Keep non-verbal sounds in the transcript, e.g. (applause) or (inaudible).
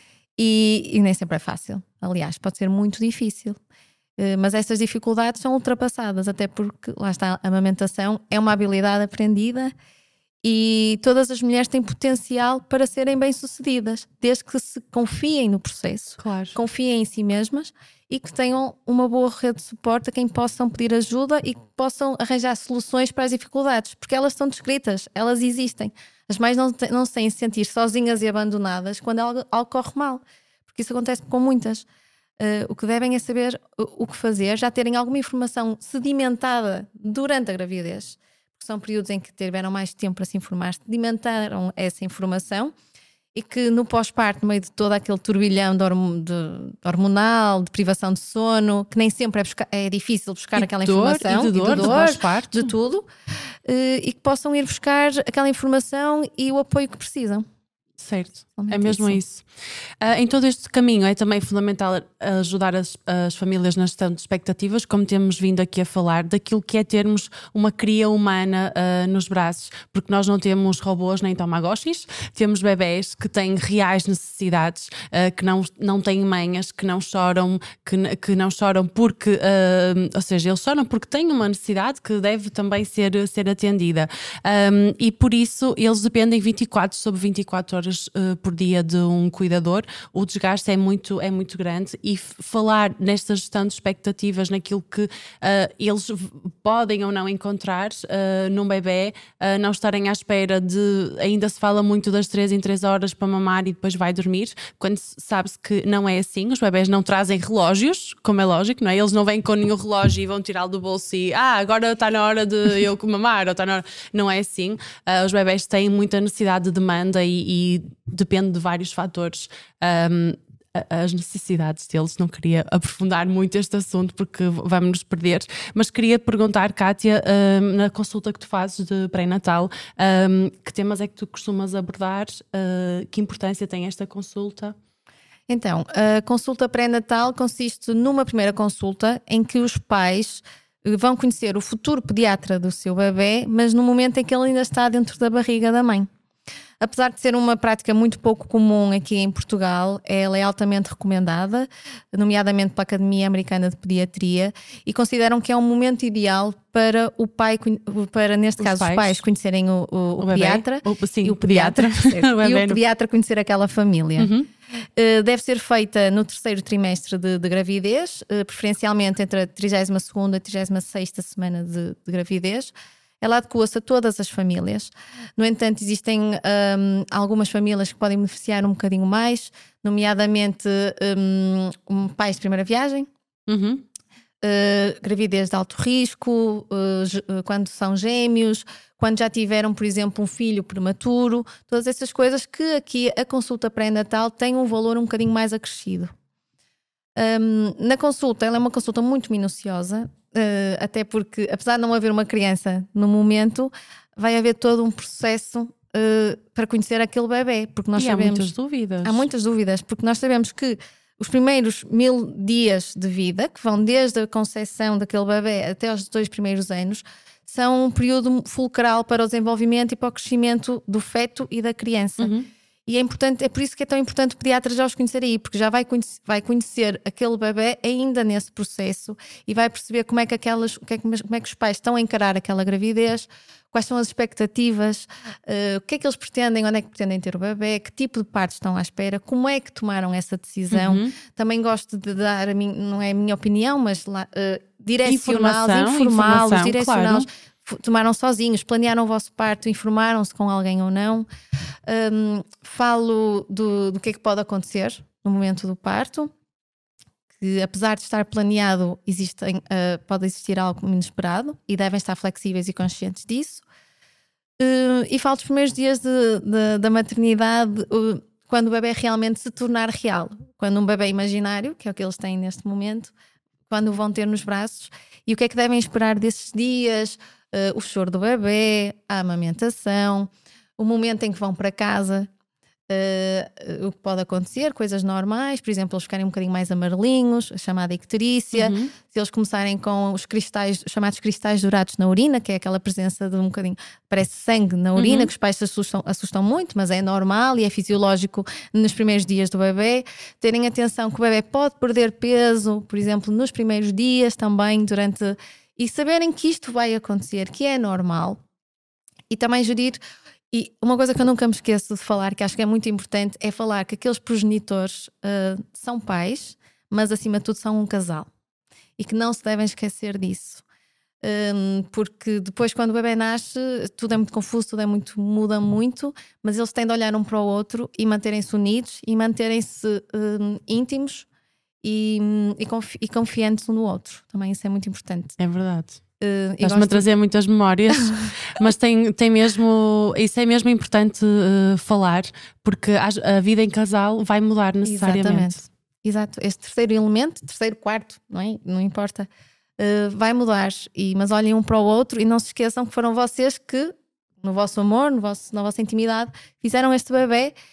e, e nem sempre é fácil. Aliás, pode ser muito difícil. Eh, mas estas dificuldades são ultrapassadas, até porque lá está a amamentação, é uma habilidade aprendida E todas as mulheres têm potencial para serem bem-sucedidas, desde que se confiem no processo, Claro. confiem em si mesmas e que tenham uma boa rede de suporte a quem possam pedir ajuda e que possam arranjar soluções para as dificuldades, porque elas estão descritas, elas existem. As mães não, te- não se têm sentir sozinhas e abandonadas quando algo, algo corre mal, porque isso acontece com muitas. Uh, o que devem é saber o, o que fazer, já terem alguma informação sedimentada durante a gravidez, porque são períodos em que tiveram mais tempo para se informar, sedimentaram essa informação e que no pós-parto, no meio de todo aquele turbilhão de hormo- de- hormonal, de privação de sono, que nem sempre é, buscar- é difícil buscar E aquela de dor, informação, e de dor, de pós-parto. de tudo, eh, e que possam ir buscar aquela informação e o apoio que precisam. Certo. É mesmo isso. isso. Ah, em todo este caminho é também fundamental ajudar as, as famílias na gestão de expectativas, como temos vindo aqui a falar, daquilo que é termos uma cria humana ah, nos braços, porque nós não temos robôs nem tamagotchis, temos bebés que têm reais necessidades, ah, que não, não têm manhas, que não choram, que, que não choram porque, ah, ou seja, eles choram porque têm uma necessidade que deve também ser, ser atendida. Um, e por isso eles dependem 24 sobre 24 horas uh, por dia de um cuidador. O desgaste é muito, é muito grande e falar nesta gestão de expectativas, naquilo que uh, eles podem ou não encontrar uh, num bebê, não estarem à espera de. Ainda se fala muito das 3 em 3 horas para mamar e depois vai dormir, quando se- sabe-se que não é assim. Os bebés não trazem relógios, como é lógico, não é? Eles não vêm com nenhum relógio e vão tirá-lo do bolso e ah, agora está na hora de eu mamar, ou está na hora. Não é assim. Os bebés têm muita necessidade de demanda e, e depende de vários fatores. A- as necessidades deles, não queria aprofundar muito este assunto porque vamos nos perder, mas queria perguntar, Kátia, na consulta que tu fazes de pré-natal, que temas é que tu costumas abordar? Ah, que importância tem esta consulta? Então, a consulta pré-natal consiste numa primeira consulta em que os pais eh, vão conhecer o futuro pediatra do seu bebê, mas no momento em que ele ainda está dentro da barriga da mãe. Apesar de ser uma prática muito pouco comum aqui em Portugal, ela é altamente recomendada, nomeadamente pela Academia Americana de Pediatria, e consideram que é um momento ideal para o pai, para neste Os caso pais. os pais conhecerem o, o- o bebé? pediatra O- sim, e o o pediatra, pediatra. (laughs) O e o pediatra conhecer aquela família. Uhum. Uh, deve ser feita no terceiro trimestre de, de gravidez, uh, preferencialmente entre a 32 e a 36 semana de, de gravidez. Ela adequa-se a todas as famílias. No entanto, existem um, algumas famílias que podem beneficiar um bocadinho mais, nomeadamente um, um, pais de primeira viagem, Uhum. uh, gravidez de alto risco, uh, quando são gêmeos, quando já tiveram, por exemplo, um filho prematuro, todas essas coisas que aqui a consulta pré-natal tem um valor um bocadinho mais acrescido. Um, na consulta, ela é uma consulta muito minuciosa, até porque, apesar de não haver uma criança no momento, vai haver todo um processo uh, para conhecer aquele bebê, porque nós e há sabemos. muitas dúvidas. Há muitas dúvidas, porque nós sabemos que os primeiros mil dias de vida, que vão desde a concepção daquele bebê até aos dois primeiros anos, são um período fulcral para o desenvolvimento e para o crescimento do feto e da criança. Uhum. E é importante, é por isso que é tão importante o pediatra já os conhecer aí, porque já vai conhecer, vai conhecer aquele bebê ainda nesse processo e vai perceber como é que aquelas, é que- como é que os pais estão a encarar aquela gravidez, quais são as expectativas, eh, o que é que eles pretendem, onde é que pretendem ter o bebê, que tipo de partos estão à espera, como é que tomaram essa decisão. Uhum. Também gosto de dar, a mim, não é a minha opinião, mas lá, eh, direcioná-los, informá-los, direcioná-los. F- Tomaram sozinhos, planearam o vosso parto, informaram-se com alguém ou não. Um, falo do, do que é que pode acontecer no momento do parto, que apesar de estar planeado, existem, uh, pode existir algo inesperado e devem estar flexíveis e conscientes disso. Uh, e falo dos primeiros dias de- de- da maternidade, uh, quando o bebê realmente se tornar real. Quando um bebê imaginário, que é o que eles têm neste momento, quando o vão ter nos braços, e o que é que devem esperar desses dias, uh, o choro do bebê, a amamentação, o momento em que vão para casa, uh, o que pode acontecer, coisas normais, por exemplo, eles ficarem um bocadinho mais amarelinhos, a chamada icterícia, Uhum. se eles começarem com os cristais, os chamados cristais dourados na urina, que é aquela presença de um bocadinho, parece sangue na urina, Uhum. que os pais se assustam, assustam muito, mas é normal e é fisiológico nos primeiros dias do bebê. Terem atenção que o bebê pode perder peso, por exemplo, nos primeiros dias também, durante. E saberem que isto vai acontecer, que é normal. E também gerir E uma coisa que eu nunca me esqueço de falar, que acho que é muito importante, é falar que aqueles progenitores uh, são pais, mas acima de tudo são um casal. E que não se devem esquecer disso. Um, porque depois, quando o bebê nasce, tudo é muito confuso, tudo é muito, muda muito, mas eles têm de olhar um para o outro e manterem-se unidos e manterem-se um, íntimos e, e, confi e, confiantes um no outro. Também isso é muito importante. É verdade. Uh, Estás-me a trazer muitas memórias, (laughs) mas tem, tem mesmo, isso é mesmo importante uh, falar, porque a, a, vida em casal vai mudar necessariamente. Exatamente. Exato, este terceiro elemento, terceiro, quarto, não é? Não importa, uh, vai mudar. E, mas olhem um para o outro e não se esqueçam que foram vocês que, no vosso amor, no vosso, na vossa intimidade, fizeram este bebê